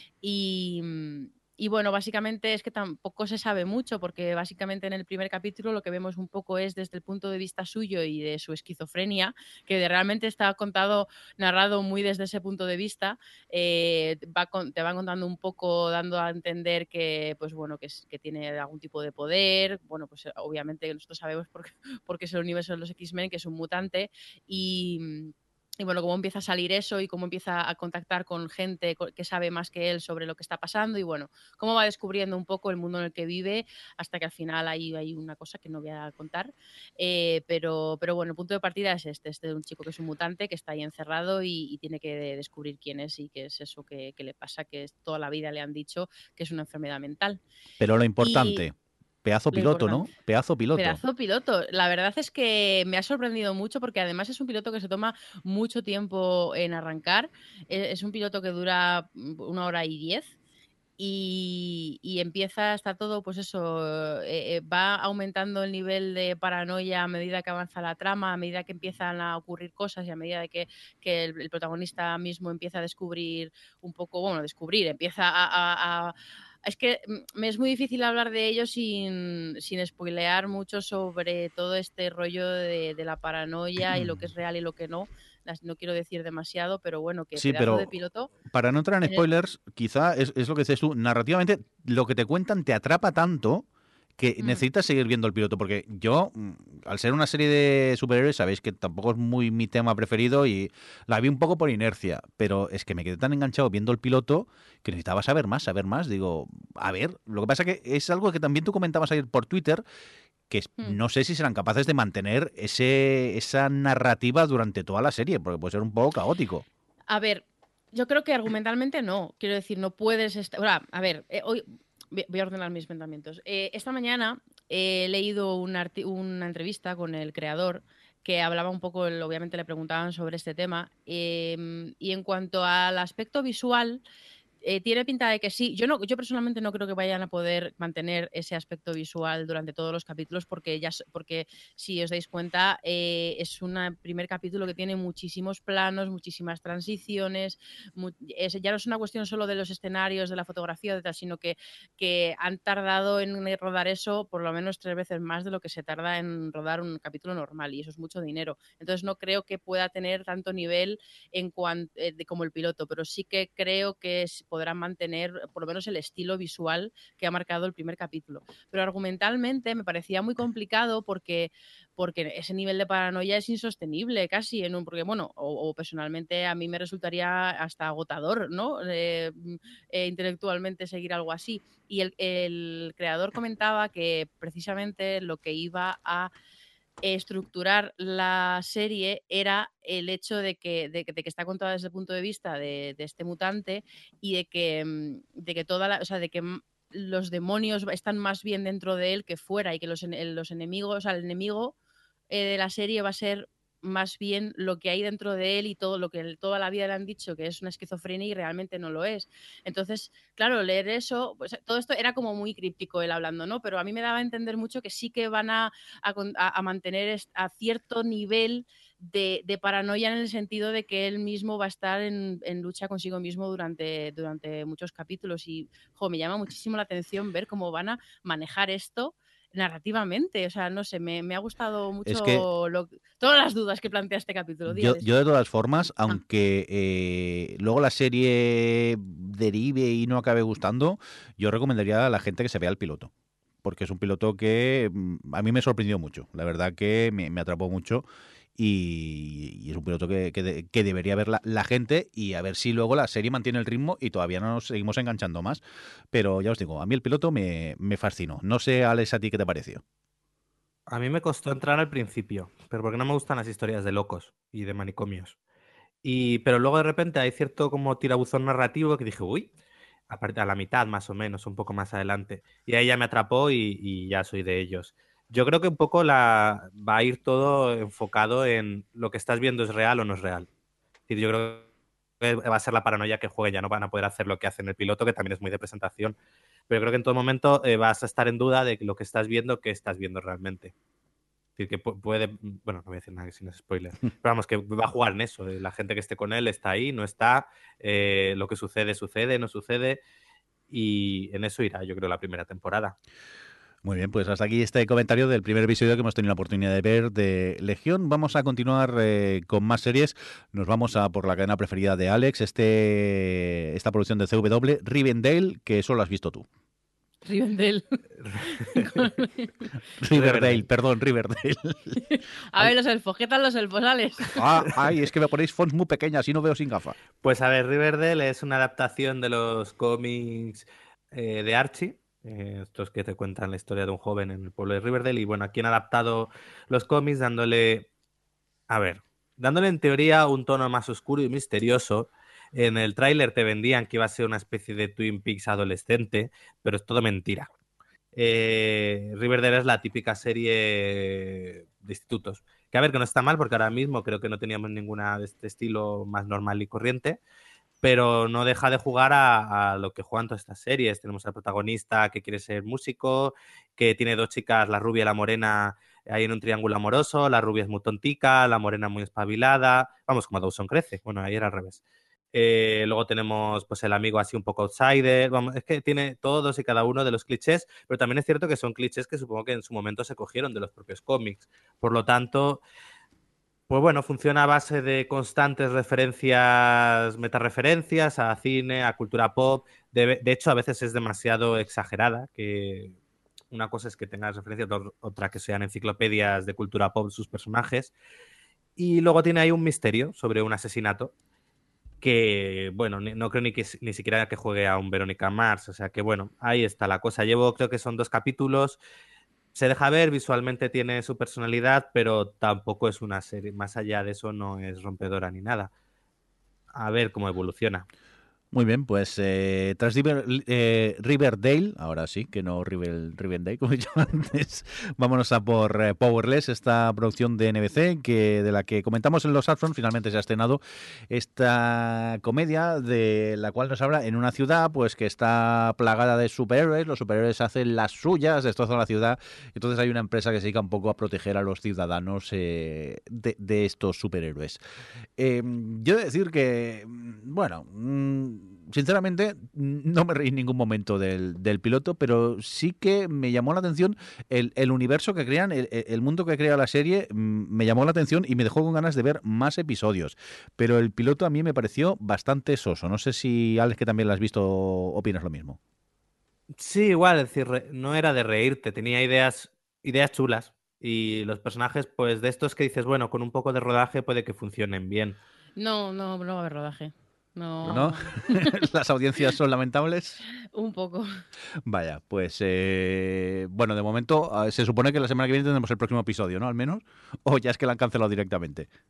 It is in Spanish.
Y, mm, y bueno, básicamente es que tampoco se sabe mucho, porque básicamente en el primer capítulo lo que vemos un poco es desde el punto de vista suyo y de su esquizofrenia, que realmente está contado, narrado muy desde ese punto de vista. eh, va contando un poco, dando a entender que, pues bueno, que, tiene algún tipo de poder. Bueno, pues obviamente nosotros sabemos porque, porque es el universo de los X-Men, que es un mutante. Y. Y bueno, cómo empieza a salir eso y cómo empieza a contactar con gente que sabe más que él sobre lo que está pasando y bueno, cómo va descubriendo un poco el mundo en el que vive hasta que al final hay, hay una cosa que no voy a contar. Eh, pero, pero bueno, el punto de partida es este, este de un chico que es un mutante, que está ahí encerrado y, y tiene que de- descubrir quién es y qué es eso que, que le pasa, que toda la vida le han dicho que es una enfermedad mental. Pero lo importante, pedazo Lo piloto, ¿no? Pedazo piloto. Pedazo piloto. La verdad es que me ha sorprendido mucho porque además es un piloto que se toma mucho tiempo en arrancar. E- Es un piloto que dura mm, una hora y diez. Y, y empieza, está todo, pues eso, eh, eh, va aumentando el nivel de paranoia a medida que avanza la trama, a medida que empiezan a ocurrir cosas y a medida de que, que el, el protagonista mismo empieza a descubrir un poco, bueno, descubrir, empieza a- a- a es que mm, me es muy difícil hablar de ello sin, sin spoilear mucho sobre todo este rollo de, de la paranoia y lo que es real y lo que no. No quiero decir demasiado, pero bueno, que Sí, pero- de piloto. Para no entrar en el- spoilers, quizá es, es lo que dices tú, narrativamente lo que te cuentan te atrapa tanto que Mm. necesitas seguir viendo el piloto, porque yo, mm, al ser una serie de superhéroes, sabéis que tampoco es muy mi tema preferido y la vi un poco por inercia, pero es que me quedé tan enganchado viendo el piloto que necesitaba saber más, saber más. Digo, a ver, lo que pasa que es algo que también tú comentabas ayer por Twitter, que Mm. no sé si serán capaces de mantener ese, esa narrativa durante toda la serie, porque puede ser un poco caótico. A ver, yo creo que argumentalmente no. Quiero decir, no puedes estar. A ver, eh, hoy voy a ordenar mis pensamientos. Eh, esta mañana he leído una entrevista con el creador que hablaba un poco, obviamente le preguntaban sobre este tema. em, y en cuanto al aspecto visual, eh, tiene pinta de que sí. Yo, no, yo personalmente no creo que vayan a poder mantener ese aspecto visual durante todos los capítulos porque, ya, porque si os dais cuenta, eh, es un primer capítulo que tiene muchísimos planos, muchísimas transiciones. es- ya no es una cuestión solo de los escenarios, de la fotografía, de tal, sino que, que han tardado en rodar eso por lo menos tres veces más de lo que se tarda en rodar un capítulo normal y eso es mucho dinero. Entonces no creo que pueda tener tanto nivel en cuanto de como el piloto, pero sí que creo que s- podrán mantener por lo menos el estilo visual que ha marcado el primer capítulo. Pero argumentalmente me parecía muy complicado porque porque ese nivel de paranoia es insostenible casi en un porque bueno o, o personalmente a mí me resultaría hasta agotador no Eh, mm, eh, intelectualmente seguir algo así. Y el, el creador comentaba que precisamente lo que iba a estructurar la serie era el hecho de que, de, que- está contada desde el punto de vista de, este mutante y de que, mm, de que toda la, o sea, de que mm, los demonios están más bien dentro de él que fuera y que los, los enemigos, al enemigo eh, de la serie va a ser más bien lo que hay dentro de él y todo lo que toda la vida le han dicho que es una esquizofrenia y realmente no lo es. Entonces, claro, leer eso, pues todo esto era como muy críptico él hablando, ¿no? Pero a mí me daba a entender mucho que sí que van a, a, mantener a cierto nivel de, paranoia en el sentido de que él mismo va a estar en, lucha consigo mismo durante, durante muchos capítulos y me llama muchísimo la atención ver cómo van a manejar esto narrativamente. O sea, no sé, me, ha gustado mucho todas las dudas que plantea este capítulo. Yo, de todas formas, ah. aunque eh, luego la serie derive y no acabe gustando, yo recomendaría a la gente que se vea el piloto. Porque es un piloto que mm, a mí me sorprendió mucho. La verdad que me, me atrapó mucho y, es un piloto que, debería ver la, gente y a ver si luego la serie mantiene el ritmo y todavía no nos seguimos enganchando más. Pero ya os digo, a mí el piloto me, me fascinó. No sé, Alex, a ti qué te pareció. A mí me costó entrar al principio, pero porque no me gustan las historias de locos y de manicomios. Y, pero luego de repente hay cierto como tirabuzón narrativo que dije, uy, a la mitad más o menos, un poco más adelante. Y ahí ya me atrapó y ya soy de ellos. Yo creo que un poco la, va a ir todo enfocado en lo que estás viendo es real o no es real. yo creo que va a ser la paranoia que juegue, ya no van a poder hacer lo que hacen el piloto, que también es muy de presentación. Pero creo que en todo momento eh, vas a estar en duda de lo que estás viendo, qué estás viendo realmente. Es decir, que puede, bueno, no voy a decir nada sin spoiler, pero vamos, que va a jugar en eso. Eh, la gente que esté con él está ahí, no está, eh, lo que sucede, sucede, no sucede, y en eso irá, yo creo, la primera temporada. Muy bien, pues hasta aquí este comentario del primer episodio que hemos tenido la oportunidad de ver de Legión. Vamos a continuar eh, con más series. Nos vamos a por la cadena preferida de Alex, este esta producción de CW, Rivendale, que eso lo has visto tú. Rivendale. Riverdale, perdón, Riverdale. A ver, los elfos, ¿qué tal los elfos, Alex? Ah, ay, es que me ponéis fonts muy pequeñas y no veo sin gafa. Pues a ver, Riverdale es una adaptación de los cómics eh, de Archie eh, estos que te cuentan la historia de un joven en el pueblo de Riverdale. Y bueno, aquí han adaptado los cómics dándole, a ver, dándole en teoría un tono más oscuro y misterioso. En el tráiler te vendían que iba a ser una especie de Twin Peaks adolescente, pero es todo mentira. Eh, Riverdale es la típica serie de institutos. Que a ver, que no está mal porque ahora mismo creo que no teníamos ninguna de este estilo más normal y corriente pero no deja de jugar a, lo que juegan todas estas series. Tenemos al protagonista que quiere ser músico, que tiene dos chicas, la rubia y la morena, ahí en un triángulo amoroso, la rubia es muy tontica, la morena muy espabilada, vamos, como Dawson crece, bueno, ahí era al revés. Eh, luego tenemos pues el amigo así un poco outsider, vamos, es que tiene todos y cada uno de los clichés, pero también es cierto que son clichés que supongo que en su momento se cogieron de los propios cómics. Por lo tanto, pues bueno, funciona a base de constantes referencias, metareferencias a cine, a cultura pop. De, hecho, a veces es demasiado exagerada, que una cosa es que tengas referencias, otra que sean enciclopedias de cultura pop sus personajes. Y luego tiene ahí un misterio sobre un asesinato que, bueno, no creo ni, que, ni siquiera que juegue a un Verónica Mars. O sea que, bueno, ahí está la cosa. Llevo, creo que son dos capítulos se deja ver, visualmente tiene su personalidad, pero tampoco es una serie, más allá de eso no es rompedora ni nada. A ver cómo evoluciona. Muy bien, pues eh, tras eh, Riverdale, ahora sí, que no River, Riverdale, como he dicho antes, vámonos a por eh, Powerless, esta producción de NBC, que de la que comentamos en los Upfront, finalmente se ha estrenado esta comedia de la cual nos habla en una ciudad pues que está plagada de superhéroes, los superhéroes hacen las suyas, destrozan la ciudad, entonces hay una empresa que se dedica un poco a proteger a los ciudadanos de, estos superhéroes. yo he de decir que, bueno... Mm, sinceramente, no me reí en ningún momento del, piloto, pero sí que me llamó la atención el, universo que crean, el, mundo que crea la serie, me llamó la atención y me dejó con ganas de ver más episodios. Pero el piloto a mí me pareció bastante soso. No sé si, Alex, que también lo has visto, opinas lo mismo. Sí, igual, es decir, no era de reírte, tenía ideas, ideas chulas. Y los personajes, pues de estos que dices, bueno, con un poco de rodaje puede que funcionen bien. No, no, no va a haber rodaje. No. ¿Las audiencias son lamentables? Un poco. Vaya, pues eh, bueno, de momento ah, se supone que la semana que viene tendremos el próximo episodio, ¿no? Al menos. O ya es que la han cancelado directamente.